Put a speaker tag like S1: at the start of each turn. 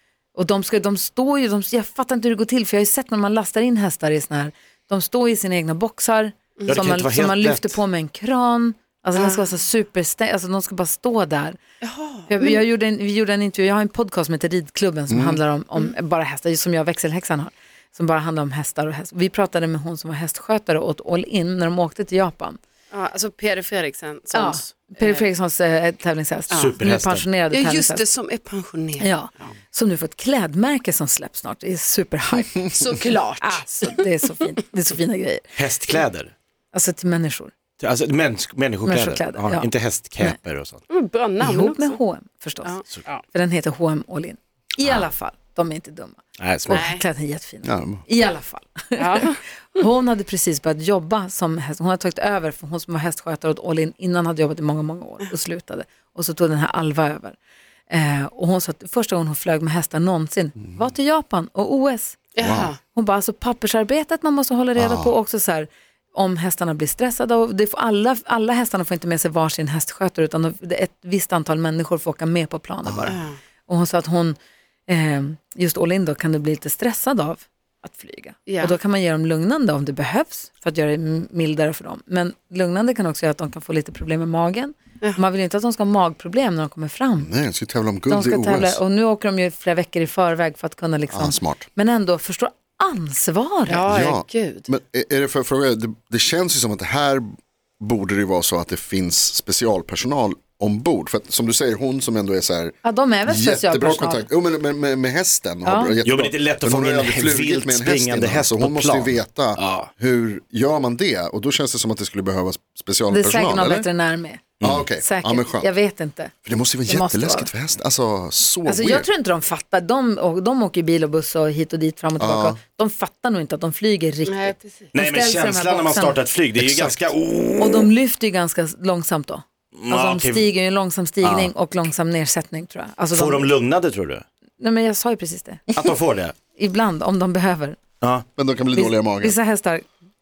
S1: Och de, ska, de står ju, de, jag fattar inte hur det går till, för jag har ju sett när man lastar in hästar i såna här, de står i sina egna boxar,
S2: det
S1: som,
S2: kan inte
S1: man,
S2: vara
S1: som
S2: helt
S1: man lyfter
S2: lätt.
S1: på med en kran. Alltså den ska vara så superstängd, alltså de ska bara stå där. Jag, jag gjorde en, vi gjorde en intervju, jag har en podcast som heter Ridklubben
S2: Mm.
S1: som handlar om, om bara hästar, som jag och växelhäxan har. Som bara handlar om hästar och häst. Vi pratade med hon som var hästskötare åt All In när de åkte till Japan.
S3: Ja, alltså Peder Fredriksen.
S1: Ja,
S3: Som,
S1: Peder Fredrikssons eh, tävlingshäst. Nu
S2: Superhästen.
S1: pensionerade
S3: ja, just
S1: tävlingshäst.
S3: det, som är pensionerad.
S1: Ja, som nu får ett klädmärke som släpps snart. Det är superhype.
S3: Såklart.
S1: alltså, det, är så fint. det är så fina grejer.
S2: Hästkläder.
S1: Alltså till människor.
S2: Alltså mänsk- människokläder.
S1: Människokläder,
S2: ja,
S1: ja.
S2: Inte hästkäpor och sånt.
S3: Mm, Bra namn
S1: Ihop
S3: också.
S1: med H&M förstås. För den heter H&M All In. I alla fall, de är inte dumma.
S2: Nej,
S1: Och
S2: smart.
S1: kläderna är jättefina.
S4: Ja, de-
S1: I alla fall.
S3: Ja.
S1: Hon hade precis börjat jobba som häst. Hon hade tagit över för hon som var hästskötare åt All In innan hade jobbat i många, många år och slutade. Och så tog den här Alva över. Eh, och hon sa att första gången hon flög med hästar någonsin
S4: Mm.
S1: var till Japan och OS.
S3: Jaha.
S1: Hon bara, alltså pappersarbetet man måste hålla reda på också så här, om hästarna blir stressade. Och det får alla, alla hästarna får inte med sig varsin hästskötare utan de- det- ett visst antal människor får åka med på planen bara. Och hon sa att hon, eh, just all in då, kan du bli lite stressad av att flyga.
S3: Ja.
S1: Och då kan man ge dem lugnande om det behövs för att göra det m- mildare för dem. Men lugnande kan också göra att de kan få lite problem med magen. Man vill ju inte att de ska ha magproblem när de kommer fram.
S4: Nej, jag ska tävla om
S1: De
S4: guld i
S1: ska
S4: OS.
S1: tävla och nu åker de ju flera veckor i förväg för att kunna liksom...
S4: Ja, smart.
S1: Men ändå förstå ansvaret.
S3: Ja, ja, gud.
S4: Men är är det för att fråga, det, det känns ju som att det här borde det ju vara så att det finns specialpersonal ombord. För att, som du säger, hon som ändå är så här
S1: Ja, de är väl
S4: jättebra
S1: specialpersonal.
S4: kontakt jo, men, med, med, med hästen.
S1: Ja.
S4: Har, bra- jättebra.
S2: Jo, men det är lätt att få
S4: hon har
S2: in
S4: ju aldrig
S2: en
S4: flugit
S2: vilt
S4: med en
S2: springande
S4: innan,
S2: häst
S4: så
S2: på
S4: Hon måste ju
S2: plan.
S4: veta,
S2: Ja.
S4: hur gör man det? Och då känns det som att det skulle behövas
S1: Det är säkert
S4: specialpersonal.
S1: någon
S4: eller?
S1: veterinär med.
S4: Ja, okej.
S1: Säkert.
S4: Ja, men skönt.
S1: jag vet inte.
S4: För det måste ju
S1: Det
S4: vara
S1: måste
S4: jätteläskigt
S1: vara.
S4: för häst. Alltså, så
S1: Alltså,
S4: weird.
S1: jag tror inte de fattar. De, och, de åker ju bil och buss och hit och dit fram och tillbaka.
S4: Ja.
S1: De fattar nog inte att de flyger riktigt.
S3: Nej, precis.
S1: De
S2: Nej men
S1: ställs i de här
S2: känslan när man
S1: boxarna.
S2: startar ett flyg, det är ju
S4: Exakt.
S2: ganska... Oh,
S1: Och de lyfter ju ganska långsamt då. Alltså
S2: ja,
S1: de
S2: okej.
S1: stiger ju en långsam stigning och långsam nedsättning tror jag. Alltså,
S2: Får de lugnade tror du?
S1: Nej men jag sa ju precis det.
S2: Att de får det?
S1: Ibland om de behöver.
S4: Men de kan bli
S1: Vis-
S4: dåliga i magen.
S1: Vissa hästar